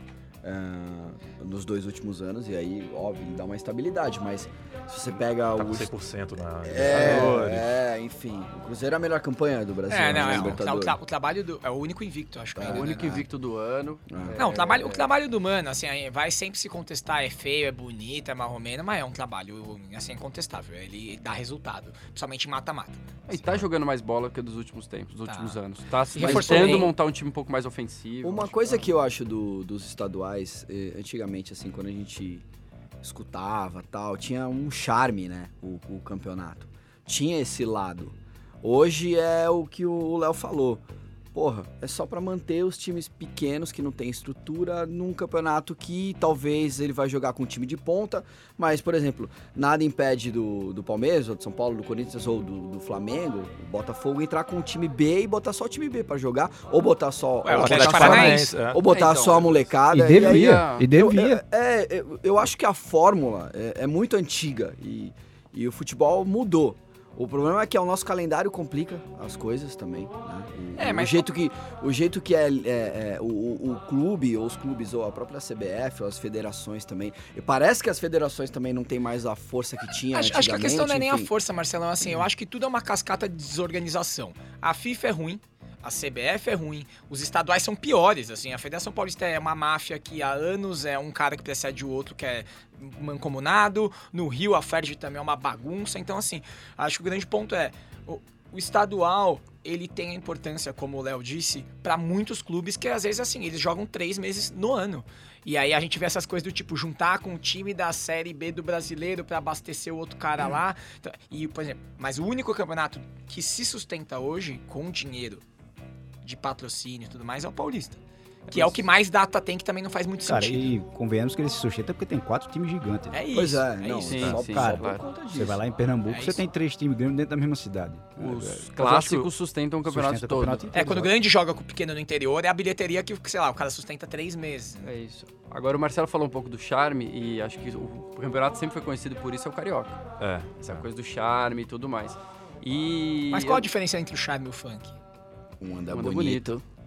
ah, nos dois últimos anos, e aí, óbvio, ele dá uma estabilidade, mas se você pega Tá o... com 100% na É, é, enfim, o Cruzeiro é a melhor campanha do Brasil, É, né, não, é, o, tra- o o trabalho do. É o único invicto, acho que É, ainda. o né, único né? invicto do ano. Ah. Não, o trabalho, o trabalho do Mano, assim, vai sempre se contestar, é feio, é bonito, é marromeno, mas é um trabalho, assim, incontestável. Ele dá resultado, principalmente mata-mata. E tá jogando mais bola que dos últimos tempos, dos Tá. últimos anos. Tá se bem. montar um time um pouco mais ofensivo. Uma coisa tá- que eu acho do- dos estaduais, eh, antigamente, assim, quando a gente escutava tal, tinha um charme, né, o, o campeonato. Tinha esse lado. Hoje é o que o Léo falou. Porra, é só pra manter os times pequenos que não tem estrutura num campeonato que talvez ele vai jogar com um time de ponta, mas, por exemplo, nada impede do, do Palmeiras, ou do São Paulo, do Corinthians ou do, do Flamengo, o Botafogo entrar com o time B e botar só o time B pra jogar, ou botar só. Ou Atlético botar só- Paranaense. é. ou botar É, então, só a molecada. E aí- devia, e eu, devia. é, é, eu, eu acho que a fórmula é, é muito antiga e, e o futebol mudou. O problema é que o nosso calendário complica as coisas também. Né? O, É, mas- o jeito que o jeito que é, é- é, o, o- clube ou os clubes ou a própria CBF ou as federações também. E parece que as federações também não têm mais a força que tinha Acho, acho que a questão não é nem a força, Marcelão. Assim, eu acho que tudo é uma cascata de desorganização. A FIFA é ruim, a CBF é ruim, os estaduais são piores. Assim, a Federação Paulista é uma máfia que há anos é um cara que precede o outro que é mancomunado. No Rio, a Ferdi também é uma bagunça. Então, assim, acho que o grande ponto é. O, o estadual, ele tem a importância, como o Léo disse, para muitos clubes que às vezes assim, eles jogam três meses no ano. E aí a gente vê essas coisas do tipo juntar com o time da Série B do brasileiro para abastecer o outro cara lá. Então, E, por exemplo, mas o único campeonato que se sustenta hoje com dinheiro de patrocínio e tudo mais é o Paulista. Que é o que mais data tem, que também não faz muito Cara, sentido. e convenhamos que ele se sustenta porque tem quatro times gigantes. É isso. Pois é, é não, isso. Sim, só, sim, só claro. por conta disso. Você vai lá em Pernambuco, É você tem três times grandes dentro da mesma cidade. Os É, é, clássicos sustentam o campeonato sustenta todo. campeonato É, quando o grande joga com o pequeno no interior, é a bilheteria que, sei lá, o cara sustenta três meses. né? É isso. Agora o Marcelo falou um pouco do charme e acho que o campeonato sempre foi conhecido por isso, é o carioca. É. Essa coisa do charme e tudo mais. E Mas qual a diferença entre o charme e o funk? Um anda um anda bonito.